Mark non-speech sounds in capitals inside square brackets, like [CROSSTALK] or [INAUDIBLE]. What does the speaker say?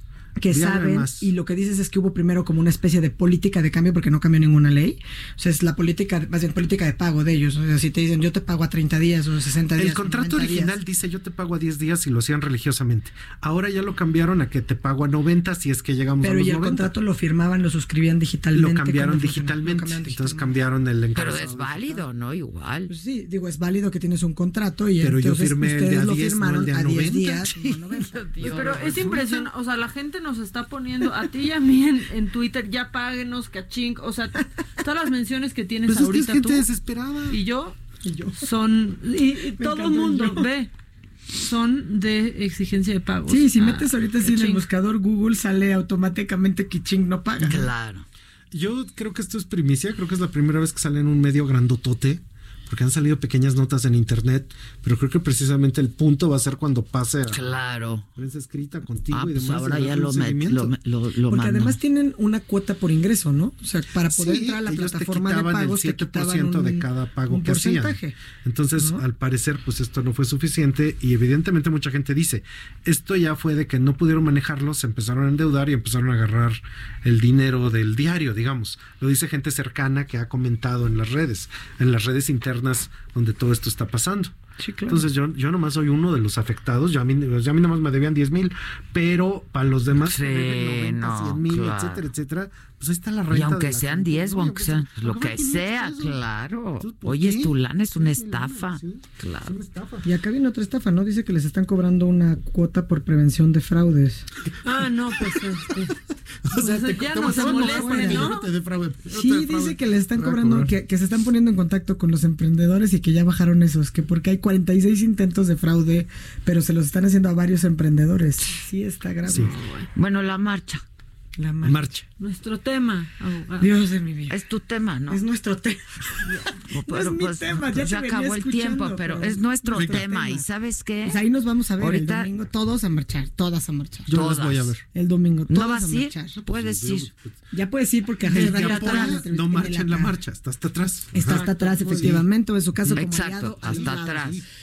Que saben más. y lo que dices es que hubo primero como una especie de política de cambio porque no cambió ninguna ley. O sea, es la política, más bien política de pago de ellos. O sea, si te dicen yo te pago a 30 días o 60 días. El o contrato 90 días. original dice yo te pago a 10 días y lo hacían religiosamente. Ahora ya lo cambiaron a que te pago a 90 si es que llegamos a Pero los y el 90. contrato lo firmaban, lo suscribían digitalmente. lo cambiaron digitalmente. Lo cambiaron Entonces cambiaron el Pero encargado. es válido, ¿no? Igual. Pues sí, digo, es válido que tienes un contrato y Pero yo entonces firmé el de ustedes a lo 10, no firmaron el de a a 10 90. días. no a 90. [LAUGHS] Pero es impresionante, o sea, la gente nos está poniendo, a ti y a mí en, en Twitter, ya páguenos, cachín, o sea, todas las menciones que tienes Pues es que ahorita es gente tú desesperada. y yo, son, y, y todo el mundo, yo. ve, son de exigencia de pago. Sí, si metes ahorita así en el buscador Google sale automáticamente que Ching no paga. Claro. Yo creo que esto es primicia, creo que es la primera vez que sale en un medio grandotote, porque han salido pequeñas notas en internet, pero creo que precisamente el punto va a ser cuando pase a Claro. prensa escrita contigo Ah, y pues demás. ahora y ya lo, lo, lo, lo Porque mando. además tienen una cuota por ingreso, ¿no? O sea, para poder Sí, entrar a la te plataforma de pagos el te 7% quitaban un, de cada pago un que hacían. porcentaje. Entonces, al parecer, pues esto no fue suficiente y evidentemente mucha gente dice, esto ya fue de que no pudieron manejarlo, se empezaron a endeudar y empezaron a agarrar el dinero del diario, digamos. Lo dice gente cercana que ha comentado en las redes, en las redes internas donde todo esto está pasando. Entonces yo, yo nomás soy uno de los afectados, yo a mí, yo a mí nomás me debían 10 mil, pero para los demás Sí, que deben 90, no, 100 mil, claro. etcétera, etcétera, pues ahí está la renta. Y aunque sean gente. 10 o aunque sean lo que 500 sea, pesos. claro. Entonces, ¿por Oye, es tu lana, es una estafa. Claro. Y acá viene otra estafa, ¿no? Dice que les están cobrando una cuota por prevención de fraudes. Ah, no, pues este. [LAUGHS] O sea, pues, te- ya te no se te Sí, dice que les están cobrando, que, que se están poniendo en contacto con los emprendedores y que ya bajaron esos, que porque hay 46 intentos de fraude, pero se los están haciendo a varios emprendedores. Sí, está grave. Bueno, la marcha. La marcha. Nuestro tema, abogado. Dios de mi vida. Es tu tema, ¿no? Es nuestro tema. Pero, es mi pues, tema, ya pues, ya acabó el tiempo, pero pero es nuestro nuestro tema. tema. ¿Y sabes qué? Pues ahí nos vamos a ver Ahorita- el domingo, todos a marchar, todas a marchar. Yo los voy a ver. El domingo, ¿No todos vas a ir? marchar. Puedes ir. Ya puedes ir porque El que atrás, no marcha en la marcha, está hasta atrás. Está hasta atrás, efectivamente, o en su caso como Exacto, aliado, hasta atrás.